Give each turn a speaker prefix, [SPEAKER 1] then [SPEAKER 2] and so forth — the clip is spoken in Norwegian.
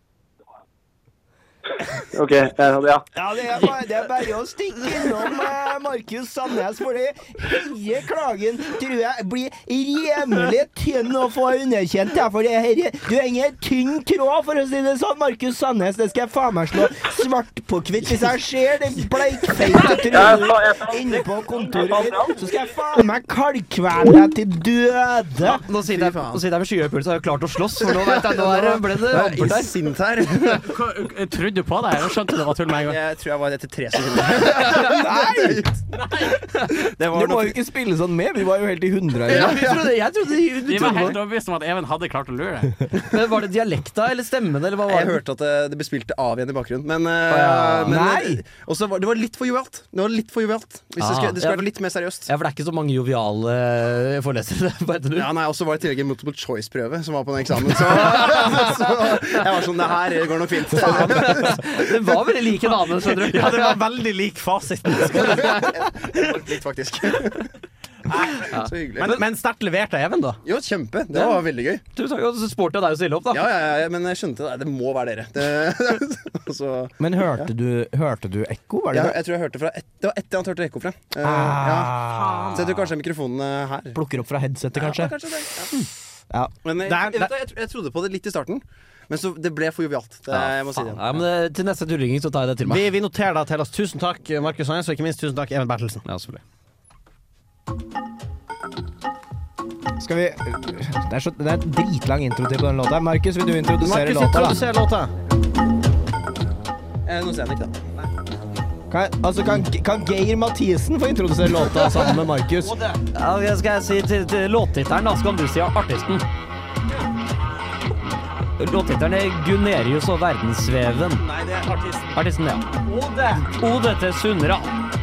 [SPEAKER 1] Ok, eh, ja.
[SPEAKER 2] Ja, det er bare, det er bare å stikke innom eh, Markus Sandnes, for det hele klagen tror jeg blir rimelig tynn å få underkjent. Ja, for det her, du henger tynn tråd, for å si det sånn, Markus Sandnes. Det skal jeg faen meg slå svart på hvitt. Hvis jeg ser den bleikfeite truen inne på kontoret mitt, så skal jeg faen meg kalkvele deg til døde.
[SPEAKER 3] Nå sitter jeg, nå sitter jeg med skyhøy puls og har klart å slåss, for nå vet jeg, nå er det ble det rampert her.
[SPEAKER 4] sint her. Trodde du på det? Jeg skjønte det var tull med en gang.
[SPEAKER 5] Jeg tror jeg var etter tre sekunder.
[SPEAKER 2] Nei!
[SPEAKER 5] Det
[SPEAKER 2] Du må jo ikke spille sånn med. Vi var jo helt i hundre her.
[SPEAKER 3] Ja, vi trodde- jeg trodde du
[SPEAKER 4] Vi var
[SPEAKER 3] trodde
[SPEAKER 4] helt overbevist om at Even hadde klart å lure deg.
[SPEAKER 3] Men Var det dialekta eller stemmen, eller hva var
[SPEAKER 5] Jeg
[SPEAKER 3] det?
[SPEAKER 5] hørte at det, det ble spilt av igjen i bakgrunnen. Men,
[SPEAKER 3] ja.
[SPEAKER 5] eh, men
[SPEAKER 3] Nei!
[SPEAKER 5] Og så var det var litt for jovialt. Det var litt for jovialt. Hvis
[SPEAKER 3] Ah.
[SPEAKER 5] det skulle, det
[SPEAKER 3] Ja.
[SPEAKER 5] skulle vært litt mer seriøst.
[SPEAKER 3] Ja, for det er ikke så mange joviale eh, forelesere på NTNU.
[SPEAKER 5] Ja, nei, Og så var det i tillegg en multiple choice-prøve som var på den eksamen, så, så jeg var sånn Det her går nok fint.
[SPEAKER 3] Den var veldig lik en annen, skjønner du.
[SPEAKER 4] Ja, det var veldig lik fasiten.
[SPEAKER 5] Litt, faktisk.
[SPEAKER 4] Ja.
[SPEAKER 5] Så hyggelig.
[SPEAKER 4] Men, men sterkt levert av Even, da.
[SPEAKER 5] Jo, kjempe. Det
[SPEAKER 4] Ja.
[SPEAKER 5] var veldig gøy.
[SPEAKER 3] Tusen takk. Og så sporty av deg å stille opp, da.
[SPEAKER 5] Ja, ja, ja, men jeg skjønte det. Det må være dere. Det, og så-
[SPEAKER 2] Men hørte du, hørte du ekko? Var det
[SPEAKER 5] ja,
[SPEAKER 2] det?
[SPEAKER 5] jeg tror jeg hørte fra et, Det var ett jeg hørte ekko fra. Eh,
[SPEAKER 2] Ah.
[SPEAKER 5] ja. Så jeg tror kanskje mikrofonene her
[SPEAKER 2] Plukker opp fra headsetet,
[SPEAKER 5] Ja,
[SPEAKER 2] kanskje?
[SPEAKER 5] kanskje det. Ja.
[SPEAKER 2] Ja.
[SPEAKER 5] Men eh, jeg,
[SPEAKER 2] Der-
[SPEAKER 5] jeg,
[SPEAKER 2] der-
[SPEAKER 5] vet, da, jeg, tro- jeg trodde på det litt i starten, men så det ble for jovialt. Det, jeg må si det.
[SPEAKER 3] Ja, men eh, til neste turringing så tar jeg det til meg.
[SPEAKER 4] Vi, vi noterer det til oss. Tusen takk, Markus Hannes, og ikke minst tusen takk, Even Bertelsen.
[SPEAKER 3] Ja, selvfølgelig.
[SPEAKER 2] Skal vi Det er, så, det er en dritlang intro til på den låta. Markus, vil du introdusere
[SPEAKER 4] Markus
[SPEAKER 2] låta? da?
[SPEAKER 4] introduserer låta.
[SPEAKER 5] Eh, nå ser jeg den ikke, da.
[SPEAKER 2] Kan, altså, kan, kan Geir Mathisen få introdusere låta sammen med Markus?
[SPEAKER 3] Ja, ok, skal jeg si til, til låttitteren, da, så kan du si artisten. Låttitteren er Gunerius og verdensveven.
[SPEAKER 4] Nei, det er artisten.
[SPEAKER 3] Artisten, ja. Ode til Sundra.